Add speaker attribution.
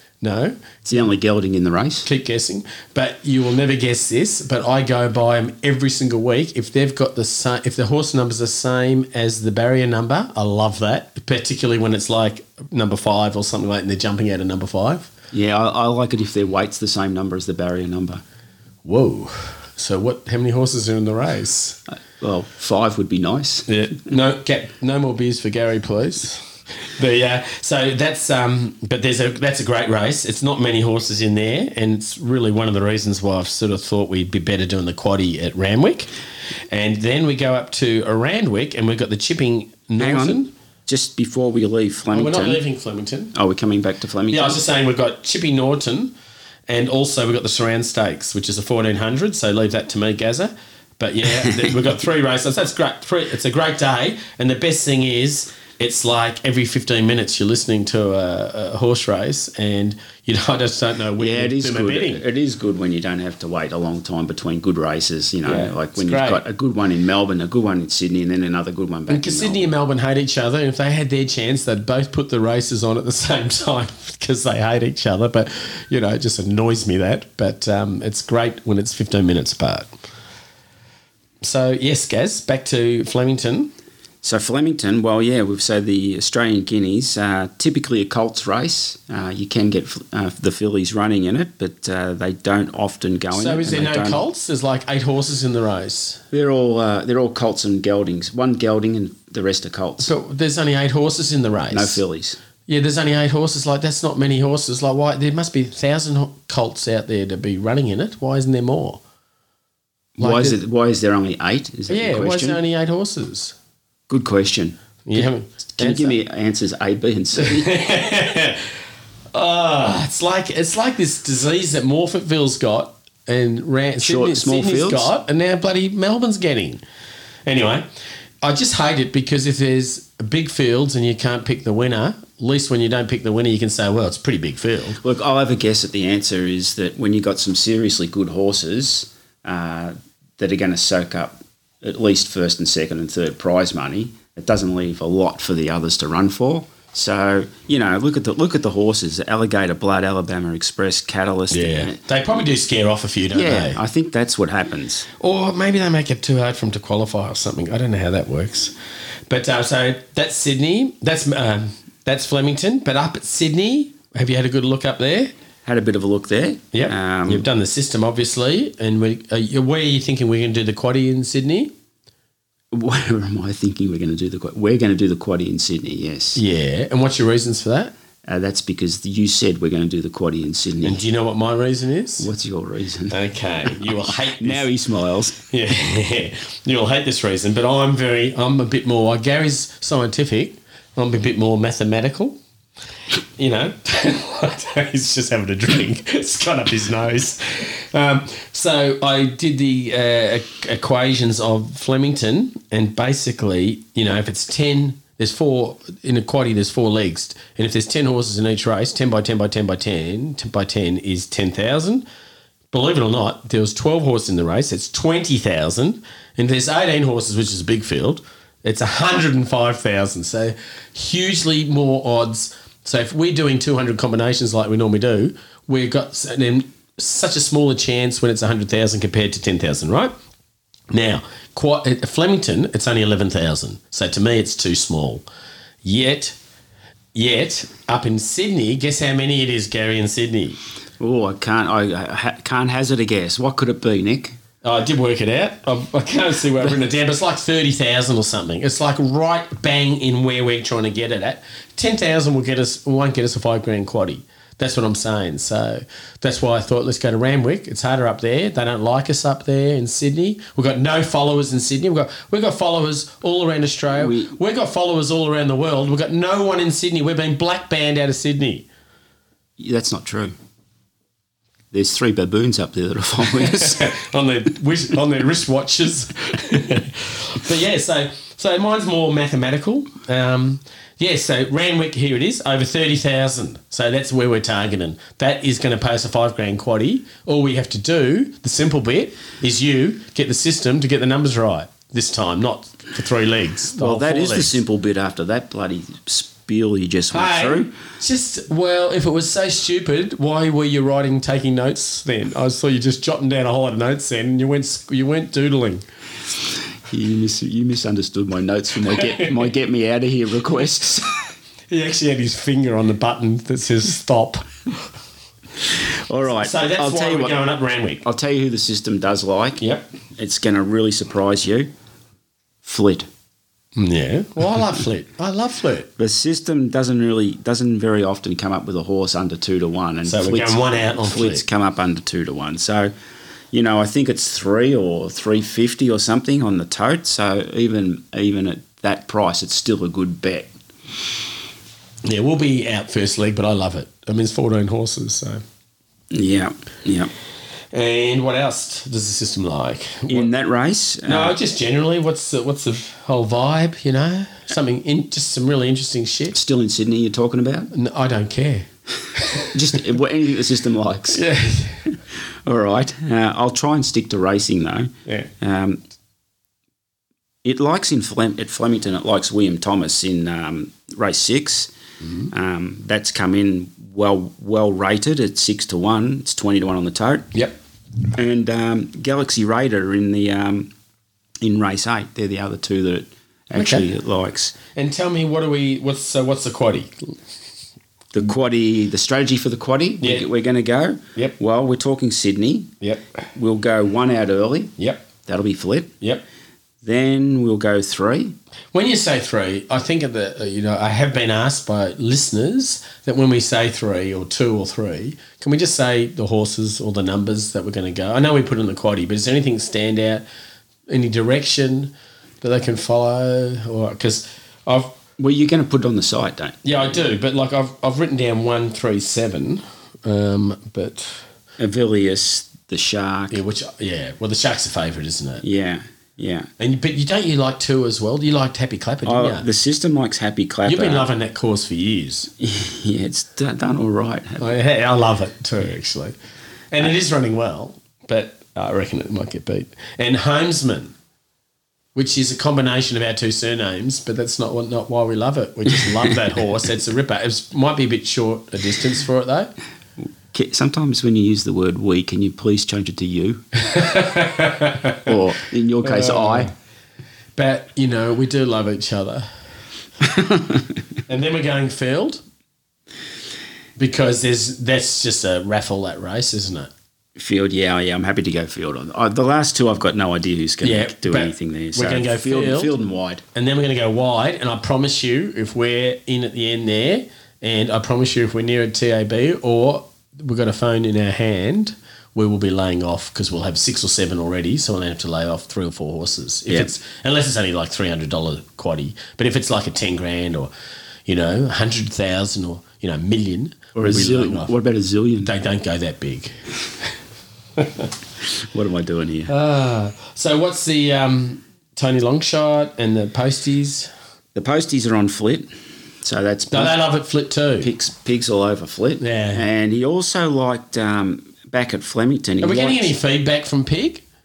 Speaker 1: No,
Speaker 2: It's the only gelding in the race.
Speaker 1: keep guessing, but you will never guess this. But I go by them every single week. If they've got the same, if the horse number's the same as the barrier number, I love that. Particularly when it's like number five or something like, and they're jumping out of number five.
Speaker 2: Yeah, I, I like it if their weight's the same number as the barrier number.
Speaker 1: Whoa! So what? How many horses are in the race?
Speaker 2: uh, Well, five would be nice.
Speaker 1: Yeah. No, Gap, no more beers for Gary, please. The uh, so that's um, but there's a that's a great race. It's not many horses in there, and it's really one of the reasons why I've sort of thought we'd be better doing the quaddy at Randwick, and then we go up to Randwick, and we've got the chipping
Speaker 2: Hang
Speaker 1: Norton.
Speaker 2: on. Just before we leave
Speaker 1: Oh,
Speaker 2: Flemington.
Speaker 1: we're not leaving Flemington.
Speaker 2: Oh, we're coming back to Flemington.
Speaker 1: Yeah, I was just saying we've got Chippy Norton, and also we've got the Surround Stakes, which is a fourteen hundred. So leave that to me, Gaza. But yeah, th- we've got three races. That's great. Three, it's a great day, and the best thing is. It's like every 15 minutes you're listening to a, a horse race, and you know, I just don't know where
Speaker 2: Yeah,
Speaker 1: to
Speaker 2: it is
Speaker 1: do my
Speaker 2: good.
Speaker 1: betting.
Speaker 2: It is good when you don't have to wait a long time between good races. You know,
Speaker 1: Yeah,
Speaker 2: like
Speaker 1: it's
Speaker 2: when you've
Speaker 1: great.
Speaker 2: got a good one in Melbourne, a good one in Sydney, and then another good one back. in
Speaker 1: Because Sydney and Melbourne hate each other, and if they had their chance, they'd both put the races on at the same time because they hate each other. But you know, it just annoys me that. But um, it's great when it's fifteen minutes apart. So yes, Gaz, back to Flemington.
Speaker 2: So Flemington, well, yeah, we've said the Australian Guineas, uh, typically a colts race. Uh, you can get uh, the fillies running in it, but uh, they don't often go in.
Speaker 1: So
Speaker 2: it
Speaker 1: is there
Speaker 2: and they
Speaker 1: no
Speaker 2: don't-
Speaker 1: colts? There's like eight horses in the race.
Speaker 2: They're all uh, they're all colts and geldings. One gelding and the rest are colts.
Speaker 1: So there's only eight horses in the race.
Speaker 2: No fillies.
Speaker 1: Yeah, there's only eight horses. Like that's not many horses. Like why? There must be a thousand ho- colts out there to be running in it. Why isn't there more? Like
Speaker 2: why is
Speaker 1: the-
Speaker 2: it? Why is there only eight? Is that
Speaker 1: Yeah,
Speaker 2: your
Speaker 1: why is
Speaker 2: question?
Speaker 1: there only eight horses?
Speaker 2: Good question.
Speaker 1: You haven't.
Speaker 2: Can
Speaker 1: answered.
Speaker 2: you give me answers A, B, and C?
Speaker 1: Ah, it's like it's like this disease that Morfettville's got and Rant
Speaker 2: Short,
Speaker 1: Sydney,
Speaker 2: small
Speaker 1: Sydney's
Speaker 2: fields?
Speaker 1: got, and now bloody Melbourne's getting. Anyway, I just hate it because if there's big fields and you can't pick the winner, at least when you don't pick the winner, you can say, "Well, it's a pretty big field."
Speaker 2: Look, I'll have a guess at the answer is that when you got some seriously good horses uh, that are going to soak up at least first and second and third prize money, it doesn't leave a lot for the others to run for. So you know, look at the look at the horses: Alligator Blood, Alabama Express, Catalyst.
Speaker 1: they probably do scare off a few, don't
Speaker 2: yeah.
Speaker 1: they?
Speaker 2: I think that's what happens.
Speaker 1: Or maybe they make it too hard for them to qualify or something. I don't know how that works. But uh, so that's Sydney. That's um, that's Flemington. But up at Sydney, have you had a good look up there?
Speaker 2: Had a bit of a look there.
Speaker 1: Yeah,
Speaker 2: Um,
Speaker 1: you've done the system obviously, and we, are you, where are you thinking we're going to do the quaddy in Sydney?
Speaker 2: Where am I thinking we're going to do the quad? We're going to do the quaddy in Sydney. Yes.
Speaker 1: Yeah, and what's your reasons for that?
Speaker 2: Uh, that's because you said we're going to do the quaddy in Sydney.
Speaker 1: And do you know what my reason is?
Speaker 2: What's your
Speaker 1: Uh,
Speaker 2: reason?
Speaker 1: Okay, you will hate this.
Speaker 2: Now he smiles.
Speaker 1: yeah, you'll hate this reason, but I'm very, I'm a bit more. Gary's scientific. I'm a bit more mathematical. You know, he's just having a drink. It's gone up his nose. Um, so I did the e-, uh, equ- equations of Flemington, and basically, you know, if it's ten There's four in a quaddy. There's four legs, and if there's ten horses in each race, ten by ten by ten by ten, 10 by ten is ten thousand. Believe it or not, there was twelve horses in the race. It's twenty thousand, and there's eighteen horses, which is a big field. It's hundred and five thousand. So hugely more odds. So if we're doing two hundred combinations like we normally do, we've got s- then such a smaller chance when it's hundred thousand compared to ten thousand, right? Now, quite, at Flemington, it's only 11,000. So to me, it's too small. Yet, yet, up in Sydney, guess how many it is, Gary, in Sydney?
Speaker 2: Oh, I can't. I, I ha- can't hazard a guess. What could it be, Nick?
Speaker 1: Oh, I did work it out. I, I can't see where I've written it down, but it's like 30,000 or something. It's like right bang in where we're trying to get it at. 10,000 will get us, won't get us a five grand quaddy. That's what I'm saying. So that's why I thought let's go to Ramwick. It's harder up there. They don't like us up there in Sydney. We've got no followers in Sydney. We've got we've got followers all around Australia.
Speaker 2: We-
Speaker 1: We, have got followers all around the world. We've got no one in Sydney. We're being black banned out of Sydney.
Speaker 2: That's not true. There's three baboons up there that are following us.
Speaker 1: on their wish, on their wristwatches. but yeah, so so mine's more mathematical. Um, yeah, so Ranwick here it is over thirty thousand. So that's where we're targeting. That is going to pay us a five grand quaddy. All we have to do, the simple bit, is you get the system to get the numbers right this time, not for three legs.
Speaker 2: well, that is the
Speaker 1: simple.
Speaker 2: simple bit after that bloody spiel you just went
Speaker 1: Hey,
Speaker 2: through.
Speaker 1: it's Just well, if it was so stupid, why were you writing, taking notes then? I saw you just jotting down a whole lot of notes then, and you went sc- you went doodling.
Speaker 2: You, mis- you misunderstood my notes from my get my get me out of here requests.
Speaker 1: He actually had his finger on the button that says stop.
Speaker 2: All right,
Speaker 1: So that's
Speaker 2: I'll
Speaker 1: why
Speaker 2: tell you
Speaker 1: we're
Speaker 2: what.
Speaker 1: going up Ranwick.
Speaker 2: I'll tell you who the system does like.
Speaker 1: Yep.
Speaker 2: It's going to really surprise you. Flit.
Speaker 1: Yeah. Well, I love Flit. I love Flit.
Speaker 2: The system doesn't really doesn't very often come up with a horse under two to one, and
Speaker 1: So we're going one out on
Speaker 2: Flit's
Speaker 1: Flit.
Speaker 2: come up under two to one. So, you know, I think it's three or three fifty or something on the tote. So even even at that price, it's still a good bet.
Speaker 1: Yeah, we'll be out first leg, but I love it. I mean, it's 14 horses, so.
Speaker 2: Yeah, yeah.
Speaker 1: And what else does the system like?
Speaker 2: In that race,
Speaker 1: No,
Speaker 2: uh,
Speaker 1: just generally, what's the, what's the whole vibe? You know, something in just some really interesting shit.
Speaker 2: still in Sydney, you're talking about
Speaker 1: No, I don't care.
Speaker 2: just what- anything the system likes.
Speaker 1: Yeah,
Speaker 2: All right, uh, I'll try and stick to racing though.
Speaker 1: yeah.
Speaker 2: Um, it likes in Flem- at Flemington. It likes William Thomas in um, race 6
Speaker 1: Mm-hmm.
Speaker 2: Um, that's come in well well rated at six to one. It's twenty to one on the tote,
Speaker 1: Yep.
Speaker 2: and um, Galaxy Raider in the um, in race eight. They're the other two that it actually it likes.
Speaker 1: And tell me, what are we? What's so? What's the quaddy?
Speaker 2: The quaddy, the strategy for the quaddy.
Speaker 1: Yeah.
Speaker 2: We're, going to go.
Speaker 1: Yep.
Speaker 2: Well, we're talking Sydney.
Speaker 1: Yep.
Speaker 2: We'll go one out early.
Speaker 1: Yep.
Speaker 2: That'll be flip.
Speaker 1: Yep.
Speaker 2: Then we'll go three.
Speaker 1: When you say three, I think of the uh, you know I have been asked by listeners that when we say three or two or three, can we just say the horses or the numbers that we're going to go? I know we put in the quaddy, but is there anything stand out, any direction that they can follow, or because I've
Speaker 2: Well, you're going to put it on the site, don't? you?
Speaker 1: yeah I do, but like I've I've written down one three seven, um, but
Speaker 2: Avilius, the shark.
Speaker 1: yeah, which yeah, well the shark's a favourite, isn't it?
Speaker 2: Yeah, yeah.
Speaker 1: And but you don't you like two as well? You liked Happy Clapper, didn't
Speaker 2: Oh,
Speaker 1: you?
Speaker 2: the system likes happy clapper.
Speaker 1: You've been loving that course for years.
Speaker 2: Yeah, it's done, done all right.
Speaker 1: I, hey, I love it too, actually. And it is running well, but I reckon it might get beat. And Holmesman, which is a combination of our two surnames, but that's not what, not why we love it. We just love that horse. It's a ripper. It might be a bit short a distance for it though.
Speaker 2: K- Sometimes when you use the word "we," can you please change it to "you"? or in your case,
Speaker 1: Uh.
Speaker 2: "I."
Speaker 1: But you know, we do love each other. and then we're going field because there's that's just a raffle that race, isn't it?
Speaker 2: Field, yeah, yeah. I'm happy to go field. on I, the last two, I've got no idea who's going to
Speaker 1: Yeah,
Speaker 2: do
Speaker 1: but
Speaker 2: anything there.
Speaker 1: we're gonna go field.
Speaker 2: field and wide.
Speaker 1: and then we're going to go wide. And I promise you, if we're in at the end there, and I promise you, if we're near a TAB or we've got a phone in our hand, we will be laying off because we'll have six or seven already. So we'll have to lay off three or four horses. If
Speaker 2: Yeah.
Speaker 1: it's unless it's only like three hundred dollar quaddy, but if it's like a ten grand or you know hundred thousand or you know million,
Speaker 2: Or a
Speaker 1: we'll be laying
Speaker 2: zillion.
Speaker 1: off.
Speaker 2: What about a zillion?
Speaker 1: They don't go that big.
Speaker 2: What am I doing
Speaker 1: Uh.
Speaker 2: here?
Speaker 1: So what's the um, Tony Longshot and the posties?
Speaker 2: The posties are on Flit, so that's
Speaker 1: No, they love it flit too.
Speaker 2: pigs, pigs all over Flit.
Speaker 1: Yeah.
Speaker 2: and he also liked um, back at Flemington. He
Speaker 1: Are we
Speaker 2: liked,
Speaker 1: getting any feedback from Pig?